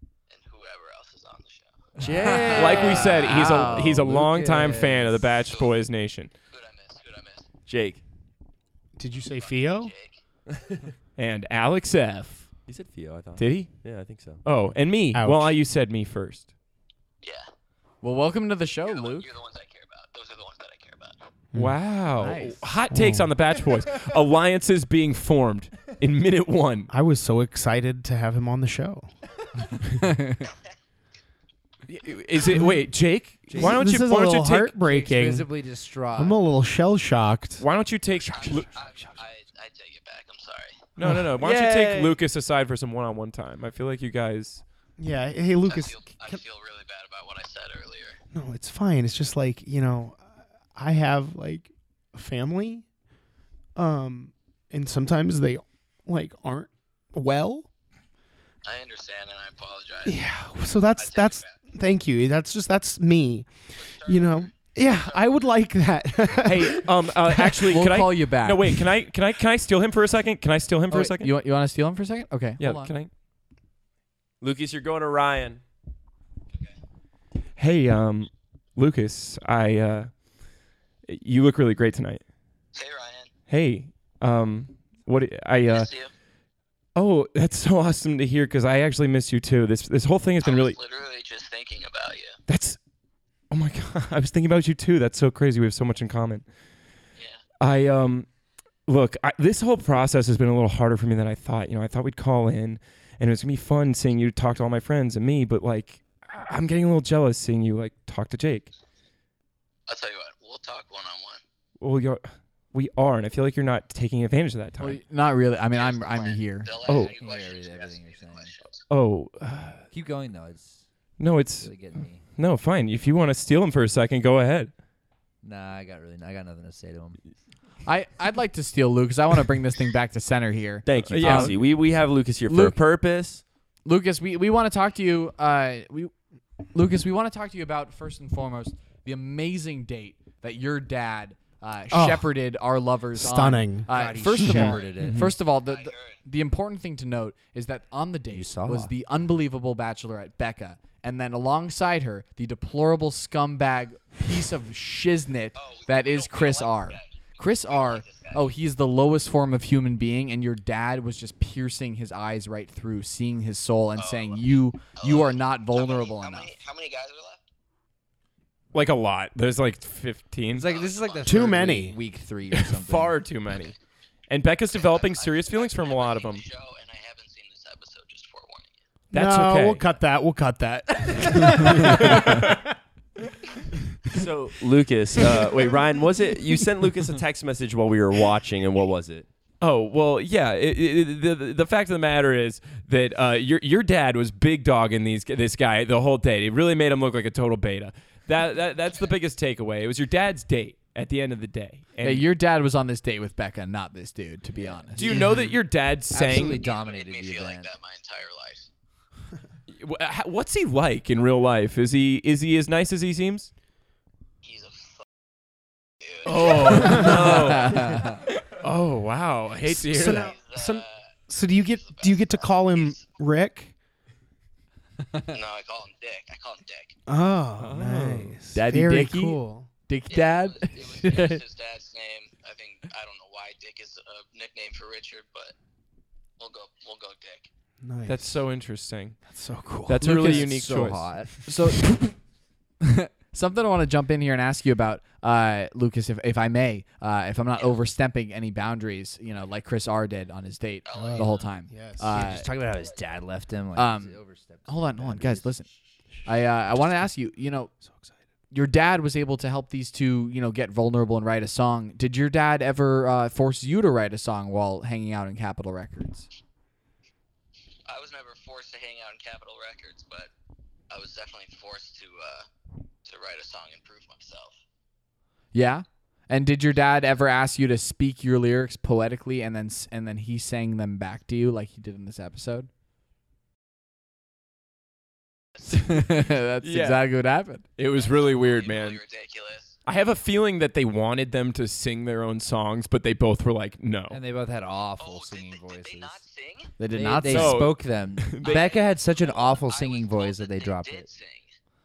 and whoever else is on the show. Yeah. Like we said, he's a Wow, he's a longtime Lucas. fan of the Batch Boys Nation. Who'd I miss? Who'd I miss? Jake. Did you say Theo? Jake. And Alex F. He said Theo, I thought. Did he? Yeah, I think so. Oh, and me. Ouch. Well, you said me first. Yeah. Well, welcome to the show, You're the, one, Luke. you're the ones I care about. Those are the ones that I care about. Mm. Wow. Nice. Hot takes on the Batch Boys. Alliances being formed in minute one. I was so excited to have him on the show. Is it wait, Jake? Why don't this you is why a don't little you take heartbreaking. visibly distraught. I'm a little shell shocked. why don't you take Lu- I, I, I take it back. I'm sorry. No, no, no. Why don't you take Yay. Lucas aside for some one-on-one time? I feel like you guys Yeah. Hey, I Lucas. feel, I feel really bad about what I said earlier. No, it's fine. It's just like you know, I have like a family, um, and sometimes they like aren't well. I understand and I apologize. Yeah. So that's take that's. Thank you. That's just that's me. You know. Yeah, I would like that. Hey, um uh, actually We'll can I call you back. No, wait. Can I can I can I steal him for a second? Can I steal him for Oh, a second? You want you want to steal him for a second? Okay. yeah, hold on. can I? Lucas, you're going to Ryan. Hey, um Lucas, I uh you look really great tonight. Hey, Ryan. Hey, um what I uh Miss you. oh, that's so awesome to hear cuz I actually miss you too. This this whole thing has been I really was literally just thinking about you. that's Oh my god, I was thinking about you too. That's so crazy. We have so much in common. Yeah. I um look, I, this whole process has been a little harder for me than I thought. You know, I thought we'd call in and it was gonna be fun seeing you talk to all my friends and me, but like I- I'm getting a little jealous seeing you like talk to Jake. I'll tell you what. We'll talk one on one. Well, you're we are, and I feel like you're not taking advantage of that time. Well, not really. I mean, I'm I'm here. They'll ask Oh. you Yeah, questions. yeah, you ask everything me you're the saying. questions. oh, uh, Keep going though. It's no, it's really getting me. no, fine. If you want to steal him for a second, go ahead. Nah, I got really. I got nothing to say to him. I I'd like to steal Lucas. I want to bring this thing back to center here. Thank you, Uh, yeah. Cassie. We we have Lucas here Luke- for a purpose. Lucas, we, we want to talk to you. Uh, we, Lucas, we want to talk to you about first and foremost the amazing date that your dad uh, Oh. shepherded our lovers. on. Stunning. Uh, God, he first of all, shepherded Mm-hmm. it. first of all, the, the heard. the important thing to note is that on the date saw. was the unbelievable bachelorette Becca, and then alongside her the deplorable scumbag piece of shiznit that is Chris R. Chris R. Oh, he's the lowest form of human being, and your dad was just piercing his eyes right through, seeing his soul, and saying, "You, you are not vulnerable how enough." Many, how many guys are left? Like a lot. There's like 15. It's like this is like the Too third many. week, week three or something. far too many. And Becca's developing serious feelings from a I've lot of seen them. The show and I haven't seen this episode. Just forewarning you. That's no, okay. we'll cut that. We'll cut that. So Lucas, uh, wait, Ryan, was it you sent Lucas a text message while we were watching, and what was it? Oh well, yeah. It, it, the the- the fact of the matter is that uh, your your dad was big dogging these this guy the whole day. It really made him look like a total beta. That, that that's the biggest takeaway. It was your dad's date at the end of the day. And Yeah, your dad was on this date with Becca, not this dude, to be honest. do you know that your dad Absolutely sang? dominated Made me the feel like event. that my entire life. Wh- how- What's he like in real life? Is he is he as nice as he seems? He's a f- dude. Oh no! oh wow! I hate to hear So that. now- He's, so- uh, so do you get do you get to call him Rick? no, I call him Dick. I call him Dick. Oh, nice. Daddy Very Dicky? cool. Dick Yeah, Dad. It was, it was, it was his dad's name. I think I don't know why Dick is a nickname for Richard, but we'll go we'll go Dick. Nice. That's so interesting. That's so cool. That's a Lucas really is unique so choice. hot. So something I want to jump in here and ask you about, uh, Lucas, if, if I may, uh, if I'm not overstepping any boundaries, you know, like Chris R did on his date the whole time. Oh, Yes. Yeah, Uh, just talking about how his dad left him. Like, um, he overstepped hold on, hold on, guys, boundaries. listen. I uh, I want to ask you, you know, so excited. your dad was able to help these two, you know, get vulnerable and write a song. Did your dad ever uh, force you to write a song while hanging out in Capitol Records? I was never forced to hang out in Capitol Records, but I was definitely forced to uh, to write a song and prove myself. Yeah. And did your dad ever ask you to speak your lyrics poetically and then s- and then he sang them back to you like he did in this episode? That's Yeah. exactly what happened. It was really weird, Completely man. Ridiculous. I have a feeling that they wanted them to sing their own songs, but they both were like, no. And they both had awful Oh, did, singing they, voices. did they not sing? They did They- not They sing. So- spoke them. They- Becca had such an awful I singing was told voice that they dropped did it. Sing.